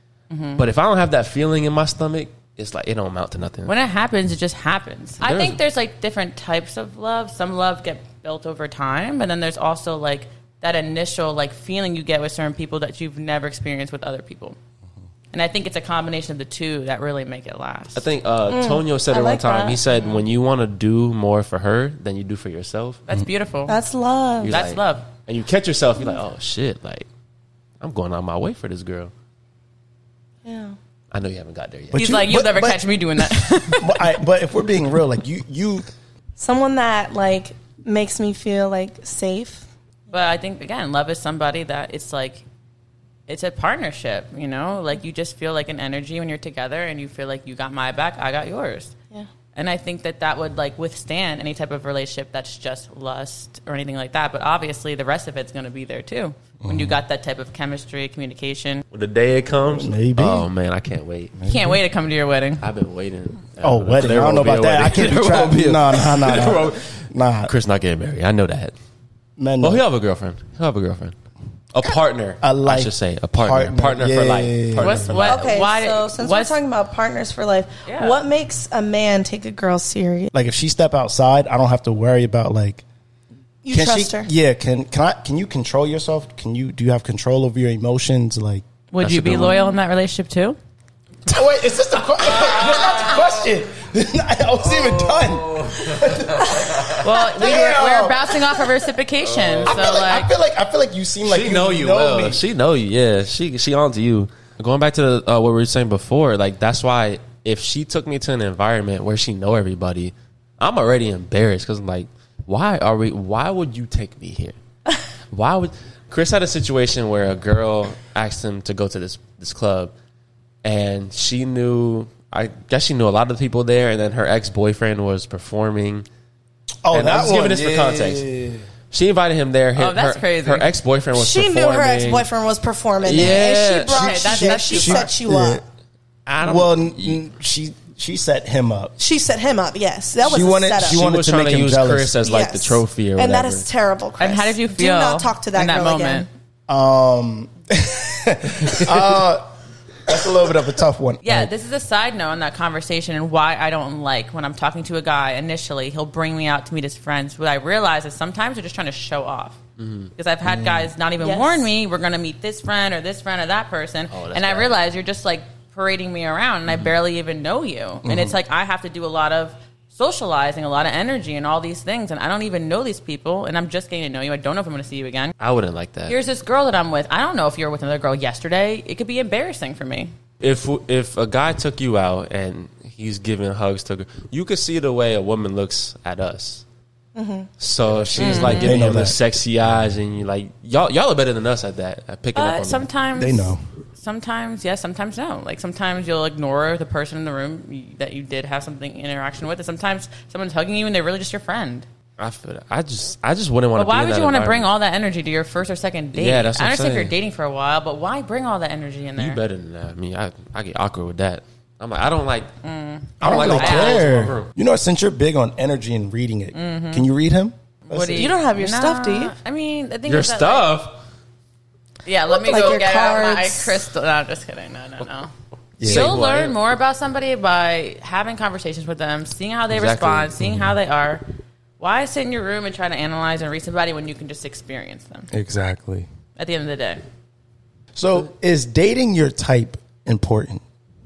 but if I don't have that feeling in my stomach, it's like it don't amount to nothing. When it happens, it just happens. I There's- think there's like different types of love. Some love get built over time, and then there's also like that initial like feeling you get with certain people that you've never experienced with other people. And I think it's a combination of the two that really make it last. I think uh, Tonio said Mm, I it like one time. that. He said, "When you want to do more for her than you do for yourself, That's beautiful. That's love. you're That's like- love. Mm. And you catch yourself, you're like, "Oh shit! Like, I'm going out my way for this girl. yeah. I know you haven't got there yet. But He's you- like, you'll but- never but- catch me doing that. But, I, but if we're being real, like you, you, Someone that like makes me feel like safe. but I think again, love is somebody that it's like it's a partnership, you know? Like you just feel like an energy when you're together and you feel like you got my back, I got yours. Yeah. And I think that that would like withstand any type of relationship that's just lust or anything like that. But obviously, the rest of it's going to be there too. When Mm-hmm. you got that type of chemistry, communication, When the day it comes, Maybe. Oh man, I can't wait. you can't wait to come to your wedding. I've been waiting. oh, wedding. I There don't know won't be about a that. I wedding. can't be There trapped. won't be a- Nah, nah, nah, There nah. won't- nah. Chris not getting married. I know that. Men, Oh, no. he'll have a girlfriend. He'll have a girlfriend. A partner. I like I should say a partner. partner. Partner, Yeah, for yeah, life. yeah, yeah. Partner What's for what? Okay, why? so since what's, we're talking about partners for life, Yeah. what makes a man take a girl serious? like if she step outside, I don't have to worry about like You can trust she, her. Yeah, can can I can you control yourself? Can you do you have control over your emotions? Like Oh, would That's you a good be one. loyal in that relationship too? wait, is this the question? That's not the question. I was even Oh. done. Well, we Damn. were, we're bouncing off of Oh. reciprocation. So I feel like, I like, feel like I feel like you seem like she know you well. me. She know you. Yeah, she she on to you. Going back to the, uh, what we were saying before, like that's why if she took me to an environment where she know everybody, I'm already embarrassed because I'm like, why are we? Why would you take me here? why would Chris had a situation where a girl asked him to go to this this club, and she knew. I guess she knew a lot of the people there, and then her ex boyfriend was performing. oh, and I'm just giving this for context. She invited him there. Her, Oh, that's her, crazy. Her ex boyfriend was. She knew performing. her ex boyfriend was performing. it, Yeah. and she brought She- she, that- she, that's too far. set you up. I don't Well, n- n- she she set him up. She set him up. Yes, that was She a wanted- setup. she She wanted was to trying make to him use jealous. Chris as like the Yes. trophy or and whatever. that is terrible. Chris. and how did you feel? Do not talk to that in that girl moment. again. Um, uh, that's a little bit of a tough one. Yeah, Like, this is a side note on that conversation and why I don't like when I'm talking to a guy initially, he'll bring me out to meet his friends. What I realize is sometimes they're just trying to show off. Because Mm-hmm. I've had Mm. guys not even Yes. warn me, we're going to meet this friend or this friend or that person. Oh, that's bad. and Mm-hmm. I realize you're just like parading me around and I barely even know you. And it's like I have to do a lot of socializing, a lot of energy, and all these things. And I don't even know these people. And I'm just getting to know you. I don't know if I'm going to see you again. I wouldn't like that. Here's this girl that I'm with. I don't know if you were with another girl yesterday. It could be embarrassing for me. if if a guy took you out and he's giving hugs to, a- you could see the way a woman looks at us. Mm-hmm. So if she's like giving They know him the that. sexy eyes, and you like y'all y'all are better than us at that at picking up on But that. sometimes They know. Sometimes yes, sometimes no. Like sometimes you'll ignore the person in the room that you did have something interaction with, and sometimes someone's hugging you and they're really just your friend. I feel I just I just wouldn't want to. But why be in would that you want to bring environment. all that energy to your first or second date? Yeah, that's what I I'm understand if saying. you're dating for a while, but why bring all that energy in there? You better than that. I mean, I I get awkward with that. I'm like I don't like Mm. I don't like really all the guys in my care. room. You know, since you're big on energy and reading it, Mm-hmm. can you read him? What You don't have your stuff, do you? I mean, the thing your is that, stuff. like- yeah, let me Like go your get out my cards. crystal. No, I'm just kidding. No, no, no. Say You'll who I learn am. more about somebody by having conversations with them, seeing how they Exactly. respond, seeing how they are. Why sit in your room and try to analyze and read somebody when you can just experience them Exactly. at the end of the day? So, is dating your type important?